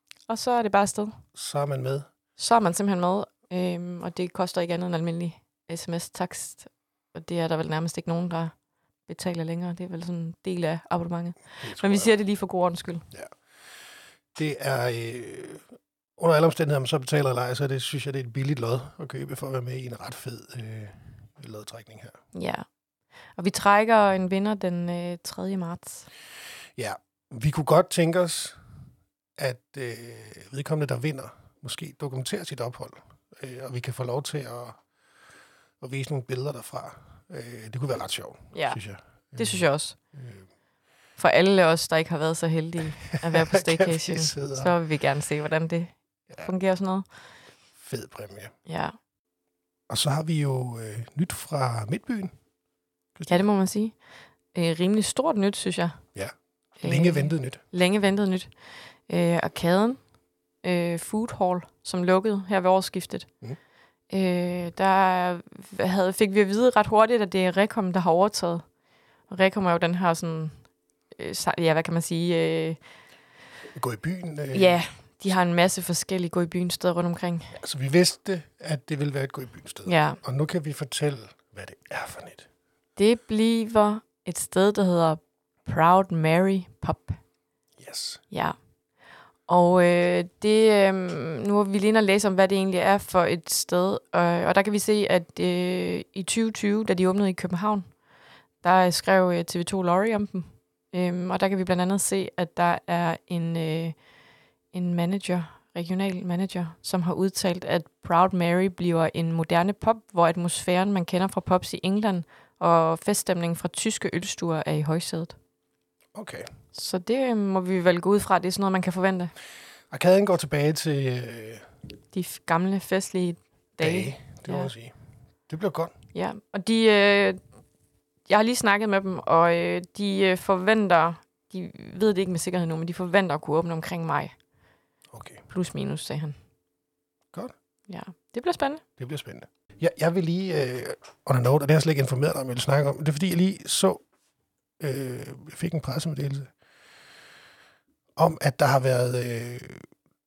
og så er det bare afsted. Så er man med. Så er man simpelthen med, øhm, og det koster ikke andet end almindelig sms-takst, og det er der vel nærmest ikke nogen, der betaler længere. Det er vel sådan en del af abonnementet. Det tror Men vi jeg. siger det lige for god ordens skyld. Det er... Øh, under alle omstændigheder, om man så betaler eller ej, så er det, synes jeg, det er et billigt lod at købe for at være med i en ret fed øh, lodtrækning her. Ja. Og vi trækker en vinder den øh, 3. marts. Ja, vi kunne godt tænke os, at øh, vedkommende, der vinder, måske dokumenterer sit ophold, øh, og vi kan få lov til at, at vise nogle billeder derfra. Øh, det kunne være ret sjovt, Ja, synes jeg. det synes jeg også. Øh, For alle os, der ikke har været så heldige at være på staycation, vi sidder. så vil vi gerne se, hvordan det Ja. fungerer sådan noget. fed præmie. Ja. Og så har vi jo øh, nyt fra Midtbyen. ja, det må man sige. Øh, rimelig stort nyt, synes jeg. Ja. Længe Øh, ventet nyt. Længe ventet nyt. Øh, arkaden, øh, Food Hall, som lukkede her ved årsskiftet. Mhm. Mm. Øh, der havde, fik vi at vide ret hurtigt, at det er Rekom, der har overtaget. Og Rekom er jo den her sådan, øh, sa- ja, hvad kan man sige, øh, Gå i byen. Øh, ja, de har en masse forskellige gå i byen steder rundt omkring. Så Altså, vi vidste, at det ville være et gå i byen sted. Ja, Og nu kan vi fortælle, hvad det er for net. det bliver et sted, der hedder Proud Mary Pop. Yes. Ja. Og øh, det, øh, nu er vi lige inde og læse om, hvad det egentlig er for et sted. Øh, og der kan vi se, at øh, i 2020, da de åbnede i København, der øh, skrev øh, TV2 Lorry om dem. Øhm, og der kan vi blandt andet se, at der er en, øh, en manager, regional manager, som har udtalt, at Proud Mary bliver en moderne pop, hvor atmosfæren, man kender fra pops i England, og feststemningen fra tyske ølstuer er i højsædet. Okay. Så det øh, må vi vel gå ud fra, at det er sådan noget, man kan forvente. Arkaden går tilbage til øh, De f- gamle festlige dage. dage, det må Ja. man sige. Det bliver godt. Ja, og de... Øh, jeg har lige snakket med dem, og øh, de øh, forventer... De ved det ikke med sikkerhed nu, men de forventer at kunne åbne omkring mig. Okay. Plus minus, sagde han. Godt. Ja, det bliver spændende. Det bliver spændende. Jeg, jeg vil lige, øh, on a note, og det har jeg slet ikke informeret dig om, jeg vil snakke om, det er fordi, jeg lige så, øh, jeg fik en pressemeddelelse, om at der har været, øh,